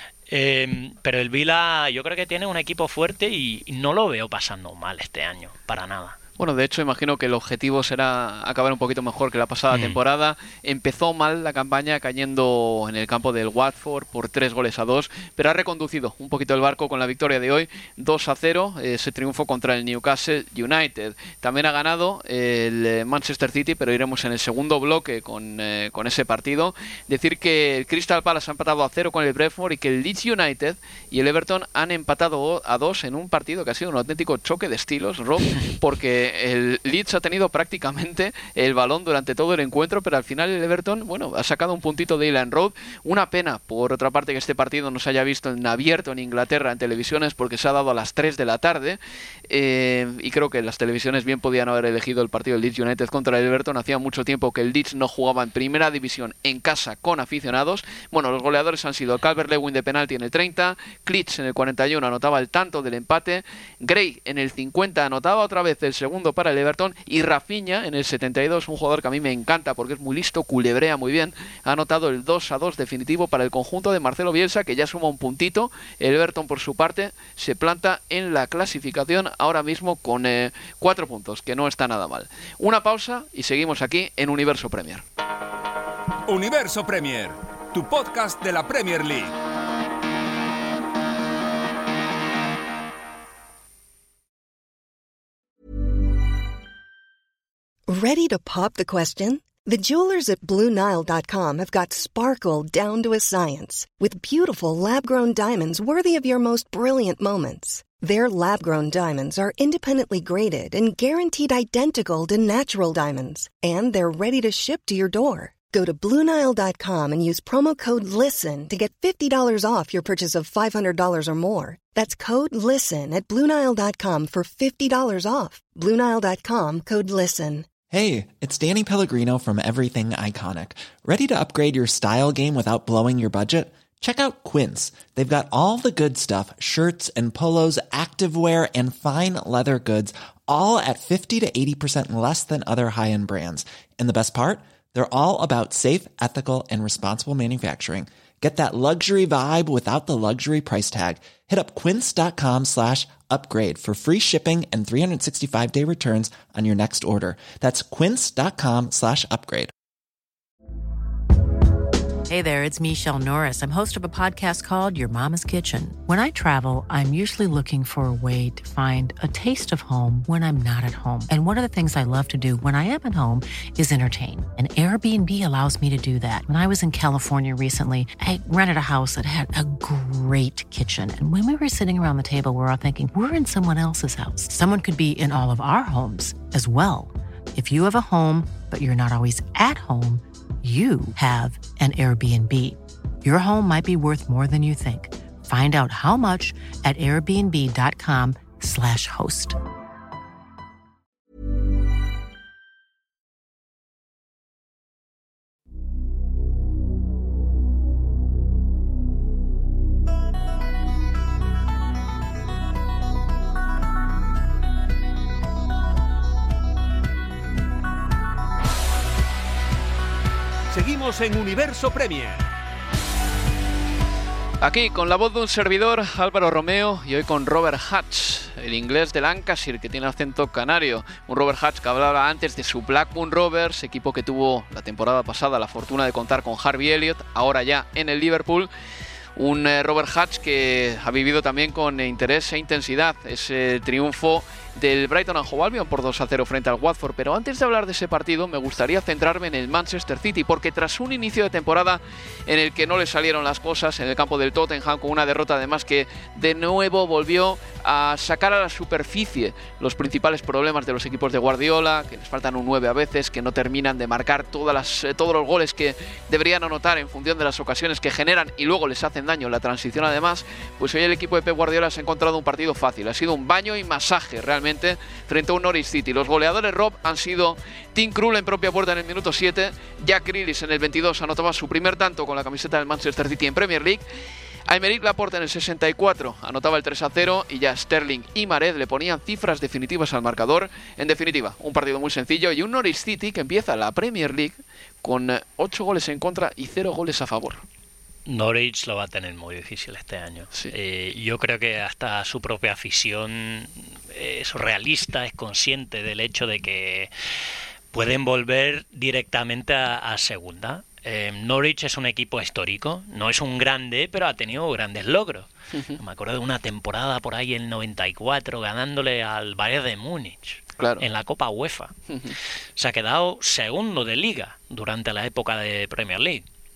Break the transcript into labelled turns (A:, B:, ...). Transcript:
A: Eh, pero el Vila yo creo que tiene un equipo fuerte y, y no lo veo pasando mal este año, para nada.
B: Bueno, de hecho, imagino que el objetivo será acabar un poquito mejor que la pasada
A: Mm.
B: temporada. Empezó mal la campaña cayendo en el campo del Watford por tres goles a dos, pero ha reconducido un poquito el barco con la victoria de hoy, 2 a 0, ese triunfo contra el Newcastle United. También ha ganado el eh, Manchester City, pero iremos en el segundo bloque con, eh, con ese partido. Decir que el Crystal Palace ha empatado a cero con el Brentford y que el Leeds United y el Everton han empatado a dos en un partido que ha sido un auténtico choque de estilos, Rob, porque el Leeds ha tenido prácticamente el balón durante todo el encuentro, pero al final el Everton, bueno, ha sacado un puntito de Island Road. Una pena, por otra parte, que este partido no se haya visto en abierto en Inglaterra en televisiones porque se ha dado a las 3 de la tarde. eh, y creo que las televisiones bien podían haber elegido el partido del Leeds United contra el Everton. Hacía mucho tiempo que el Leeds no jugaba en primera división en casa con aficionados. Bueno, los goleadores han sido Calvert Lewin de penalti en el 30, Klitsch en el 41 anotaba el tanto del empate, Gray en el 50 anotaba otra vez el para el Everton y Rafinha en el 72, un jugador que a mí me encanta porque es muy listo, culebrea muy bien, ha anotado el 2 a 2 definitivo para el conjunto de Marcelo Bielsa que ya suma un puntito. El Everton por su parte se planta en la clasificación ahora mismo con eh, cuatro puntos, que no está nada mal. Una pausa y seguimos aquí en Universo Premier.
C: Universo Premier, tu podcast de la Premier League.
D: Ready to pop the question? The jewelers at BlueNile.com have got sparkle down to a science with beautiful lab grown diamonds worthy of your most brilliant moments. Their lab grown diamonds are independently graded and guaranteed identical to natural diamonds, and they're ready to ship to your door. Go to BlueNile.com and use promo code LISTEN to get $50 off your purchase of $500 or more. That's code LISTEN at BlueNile.com for $50 off. BlueNile.com code LISTEN.
E: Hey, it's Danny Pellegrino from Everything Iconic. Ready to upgrade your style game without blowing your budget? Check out Quince. They've got all the good stuff shirts and polos, activewear, and fine leather goods, all at 50 to 80% less than other high end brands. And the best part? They're all about safe, ethical, and responsible manufacturing. Get that luxury vibe without the luxury price tag. Hit up quince.com slash upgrade for free shipping and 365 day returns on your next order. That's quince.com slash upgrade.
F: Hey there, it's Michelle Norris. I'm host of a podcast called Your Mama's Kitchen. When I travel, I'm usually looking for a way to find a taste of home when I'm not at home. And one of the things I love to do when I am at home is entertain. And Airbnb allows me to do that. When I was in California recently, I rented a house that had a great kitchen. And when we were sitting around the table, we're all thinking, we're in someone else's house. Someone could be in all of our homes as well. If you have a home, but you're not always at home, you have an Airbnb. Your home might be worth more than you think. Find out how much at airbnb.com/slash host.
C: En Universo Premier.
B: Aquí con la voz de un servidor, Álvaro Romeo, y hoy con Robert Hatch, el inglés de Lancashire que tiene acento canario. Un Robert Hatch que hablaba antes de su Blackburn Rovers, equipo que tuvo la temporada pasada la fortuna de contar con Harvey Elliott, ahora ya en el Liverpool. Un eh, Robert Hatch que ha vivido también con interés e intensidad ese triunfo del Brighton and Hove Albion por 2 a 0 frente al Watford. Pero antes de hablar de ese partido, me gustaría centrarme en el Manchester City, porque tras un inicio de temporada en el que no le salieron las cosas en el campo del Tottenham, con una derrota además que de nuevo volvió a sacar a la superficie los principales problemas de los equipos de Guardiola, que les faltan un 9 a veces, que no terminan de marcar todas las, eh, todos los goles que deberían anotar en función de las ocasiones que generan y luego les hacen daño en la transición además, pues hoy el equipo de Pep Guardiola se ha encontrado un partido fácil, ha sido un baño y masaje realmente frente a un Norwich City. Los goleadores Rob han sido Tim Krul en propia puerta en el minuto 7, Jack Grealish en el 22 anotaba su primer tanto con la camiseta del Manchester City en Premier League. Aymeric Laporte en el 64 anotaba el 3 a 0 y ya Sterling y Mared le ponían cifras definitivas al marcador. En definitiva, un partido muy sencillo y un Norwich City que empieza la Premier League con 8 goles en contra y 0 goles a favor.
A: Norwich lo va a tener muy difícil este año.
B: Sí.
A: Eh, yo creo que hasta su propia afición es realista, es consciente del hecho de que pueden volver directamente a, segunda. Eh, Norwich es un equipo histórico, no es un grande, pero ha tenido grandes logros. Me acuerdo de una temporada por ahí en 94 ganándole al Bayern de Múnich en la Copa UEFA. Se ha quedado segundo de liga durante la época de Premier League.